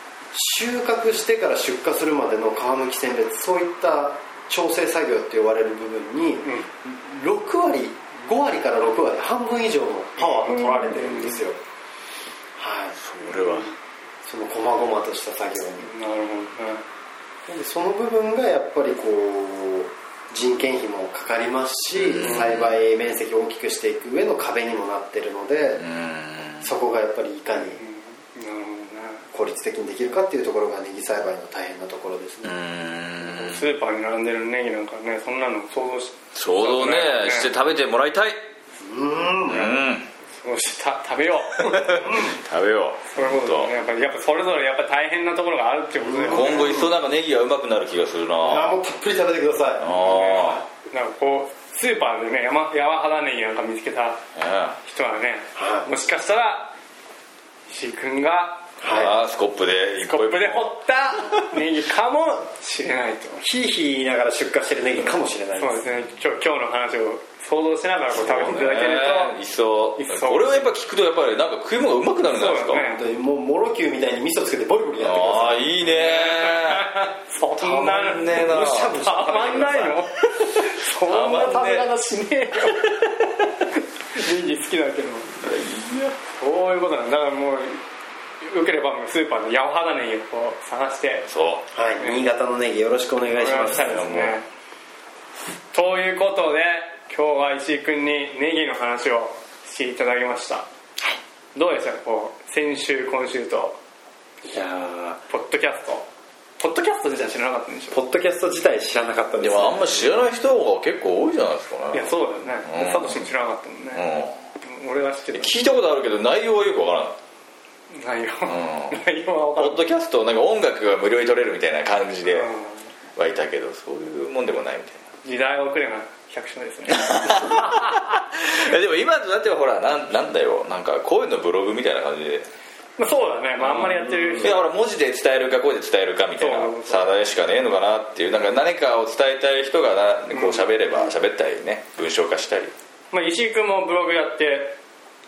収穫してから出荷するまでの皮むき選別そういった調整作業って呼ばれる部分に、6割5割から6割半分以上のパワーが取られてるんですよ、はい俺はその細々とした作業になるほどねなんでその部分がやっぱりこう人件費もかかりますし、栽培面積を大きくしていく上の壁にもなってるので、そこがやっぱりいかになる効率的にできるかっていうところがネギ栽培の大変なところですね、ほどねスーパーに並んでるネギなんかねそんなの想像し想像ねして食べてもらいたいうんそうしてた食べよ う食べよそういうことだねやっぱりやっぱそれぞれやっぱ大変なところがあるってことだうよね今後一層なんかネギがうまくなる気がするなああーもうたっぷり食べてくださいあなんかこうスーパーでね山山肌ネギなんか見つけたあ人はね、はいもしかしたら石井君がああスコップで一コ個ッ一個プで掘ったネギかもしれないとひいひい言いながら出荷してるネギかもしれないそうですね今日今日の話を想像しながらこう食べていただけるね一層一層これをやっぱ聞くとやっぱりなんか食い物がうまくなるんじゃないですそかうだね本当にもうもろきゅうみたいに味噌つけてボリボリやってくださああいいねと、そんなたまのんねえなむしゃむしゃたまんないのそんな食べ方しねえよネギ好きだけどそういうことなんだだからもうよければもうスーパーで八百肌ネギをこう探してそはい新潟のネギよろしくお願いしまお願いしすたいですねということで今日は石井君にネギの話をしていただきました、どうでしたかこう先週今週といやーポッドキャストポッドキャスト自体知らなかったんでしょポッドキャスト自体知らなかったんうでですもあんま知らない人が結構多いじゃないですかいやねそうだよね、うんサトシも知らなかったもんね、俺は知ってうんた聞いたことあるけど内容はよくわからない内容、ん内容は分かポらッドキャストなんか音楽が無料に取れるみたいな感じでない、うんはいたけどそういうもんでもないみたいな時代遅れな百姓 ですねいやでも今となってはほらなんなんだよなんかこういうのブログみたいな感じでまあそうだね、まあ、あんまりやってるい人やほら文字で伝えるか声で伝えるかみたいなそうさあれしかねえのかなっていうなんか何かを伝えたい人がなこう喋れば喋ったりね文章化したりまあ、石井君もブログやって